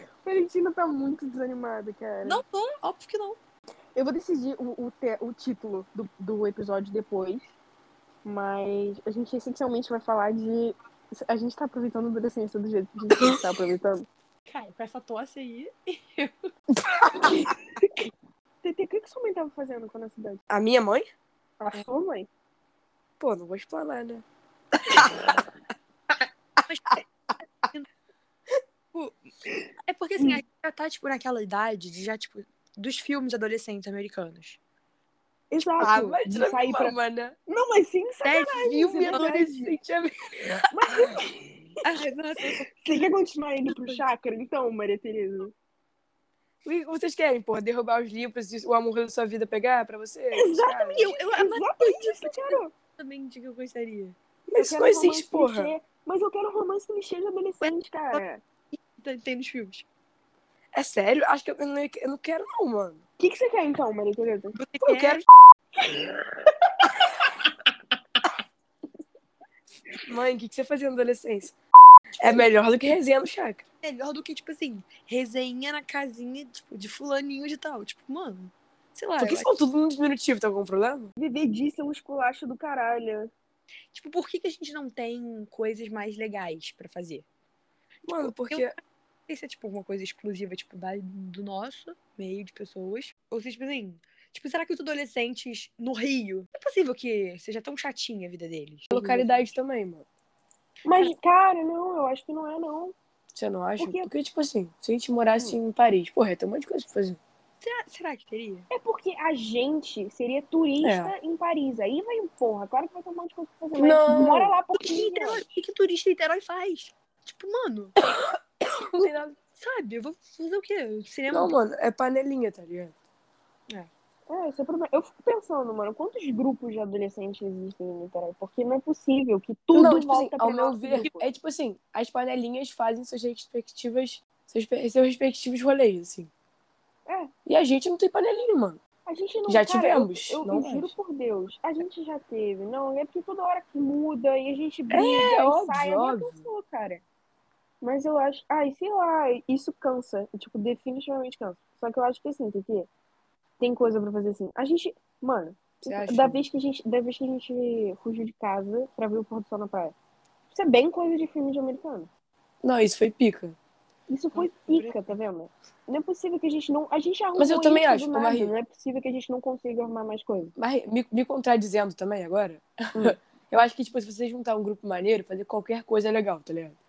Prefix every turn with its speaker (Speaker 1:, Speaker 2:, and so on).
Speaker 1: Valentina tá muito desanimada, cara.
Speaker 2: Não tô, óbvio que não.
Speaker 1: Eu vou decidir o, o, te- o título do, do episódio depois. Mas a gente essencialmente vai falar de. A gente tá aproveitando a adolescência do jeito que a gente tá aproveitando.
Speaker 2: Cara, com essa tosse aí.
Speaker 1: TT, o que, que sua mãe tava fazendo com a nossa idade?
Speaker 3: A minha mãe?
Speaker 1: A sua mãe?
Speaker 3: Pô, não vou explanar, né?
Speaker 2: É porque assim, a gente já tá, tipo, naquela idade de já, tipo, dos filmes adolescentes americanos.
Speaker 1: Exato.
Speaker 3: Ah, mas
Speaker 1: de
Speaker 3: não
Speaker 1: sair pra...
Speaker 3: mana.
Speaker 1: Não, mas sim, sabe?
Speaker 2: Dez
Speaker 1: isso é
Speaker 2: filmes
Speaker 1: verdade.
Speaker 2: adolescentes americanos. Ai, Ah, nossa, eu sou-
Speaker 1: Você quer continuar indo pro chácara, então, Maria Tereza?
Speaker 3: O que vocês querem, pô? Derrubar os livros e o amor da sua vida pegar pra vocês?
Speaker 1: Exatamente.
Speaker 2: eu, eu, eu
Speaker 1: Exatamente isso, cara.
Speaker 2: também digo que eu gostaria.
Speaker 3: Mas
Speaker 1: Eu
Speaker 3: isso não
Speaker 1: quero um romance
Speaker 3: existe, assim, tipo, porra.
Speaker 1: clichê, Mas eu quero um romance clichê de adolescente, cara.
Speaker 2: Tem, tem nos filmes.
Speaker 3: É sério? Acho que eu não, eu não quero, não, mano.
Speaker 1: O que, que você quer, então, Maria Tereza?
Speaker 2: Você
Speaker 3: Pô, eu
Speaker 2: quer-
Speaker 3: quero. Mãe, o que, que você fazia na adolescência? É melhor do que resenha no chácara.
Speaker 2: melhor do que, tipo assim, resenha na casinha, tipo, de fulaninho de tal. Tipo, mano, sei
Speaker 1: Ah,
Speaker 2: lá.
Speaker 3: Porque
Speaker 2: eu
Speaker 3: isso é
Speaker 2: acho-
Speaker 3: tudo no diminutivo, tem algum problema?
Speaker 1: Viver disso é um esculacho do caralho.
Speaker 2: Tipo, por que, que a gente não tem coisas mais legais pra fazer?
Speaker 3: Mano, porque.
Speaker 2: Isso é, tipo, alguma coisa exclusiva, tipo, da, do nosso meio de pessoas. Ou seja, tipo assim, tipo, será que os adolescentes no Rio, é possível que seja tão chatinha a vida deles?
Speaker 3: A localidade também, mano. É.
Speaker 1: Mas, cara, não, eu acho que não é, não.
Speaker 3: Você não acha?
Speaker 1: Por quê?
Speaker 3: Porque, tipo assim, se a gente morasse
Speaker 1: Hum.
Speaker 3: em Paris, porra, tem um monte de coisa pra fazer.
Speaker 2: Será, Ah, será que teria?
Speaker 1: É porque a gente seria
Speaker 3: É.
Speaker 1: turista em Paris. Aí vai, porra, claro que vai ter um monte de coisa pra fazer. mas
Speaker 3: Não.
Speaker 1: Bora lá por
Speaker 2: O que, que,
Speaker 1: 15
Speaker 2: Niterói-
Speaker 1: anos.
Speaker 2: o que, que turista em Niterói faz? Tipo, mano,
Speaker 3: Não tem nada.
Speaker 2: sabe? Eu vou fazer o quê? Cinema
Speaker 3: Não, mano, é panelinha, tá ligado?
Speaker 1: É, esse é o problema. Eu fico pensando, mano, quantos grupos de adolescentes existem em Niterói? Porque não é possível que tudo
Speaker 3: não, tipo assim,
Speaker 1: volta
Speaker 3: ao
Speaker 1: pro
Speaker 3: meu
Speaker 1: nosso
Speaker 3: ver,
Speaker 1: grupo.
Speaker 3: é tipo assim, as panelinhas fazem suas respectivas, seus, pe- seus respectivos rolês, assim.
Speaker 1: É.
Speaker 3: E a gente não tem panelinha, mano.
Speaker 1: A gente não
Speaker 3: Já
Speaker 1: cara, eu-
Speaker 3: tivemos,
Speaker 1: Eu, eu
Speaker 3: não
Speaker 1: juro
Speaker 3: mais.
Speaker 1: por Deus, a gente já teve. Não, é porque toda hora que muda e a
Speaker 3: É.
Speaker 1: gente briga e
Speaker 3: óbvio,
Speaker 1: sai, É, eu
Speaker 3: óbvio.
Speaker 1: pensou, cara. Mas eu acho. Ai, sei lá, isso cansa. Tipo, definitivamente cansa. Só que eu acho que assim, Titi, tem coisa pra fazer assim. A gente. Mano,
Speaker 3: Você acha?
Speaker 1: da vez, que a gente, da vez que a gente fugiu de casa pra ver o pôr do sol na praia. Isso é bem coisa de filme de americano.
Speaker 3: Não, isso foi pica.
Speaker 1: Isso foi pica, tá vendo? Não é possível que a gente não. A gente arrumou
Speaker 3: Mas eu também
Speaker 1: isso
Speaker 3: acho,
Speaker 1: do
Speaker 3: ô,
Speaker 1: nada.
Speaker 3: Marie.
Speaker 1: Não é possível que a gente não consiga arrumar mais coisa.
Speaker 3: Mas me, me contradizendo também agora,
Speaker 1: Hum.
Speaker 3: eu acho que, tipo, se você juntar um grupo maneiro, fazer qualquer coisa é legal, tá ligado?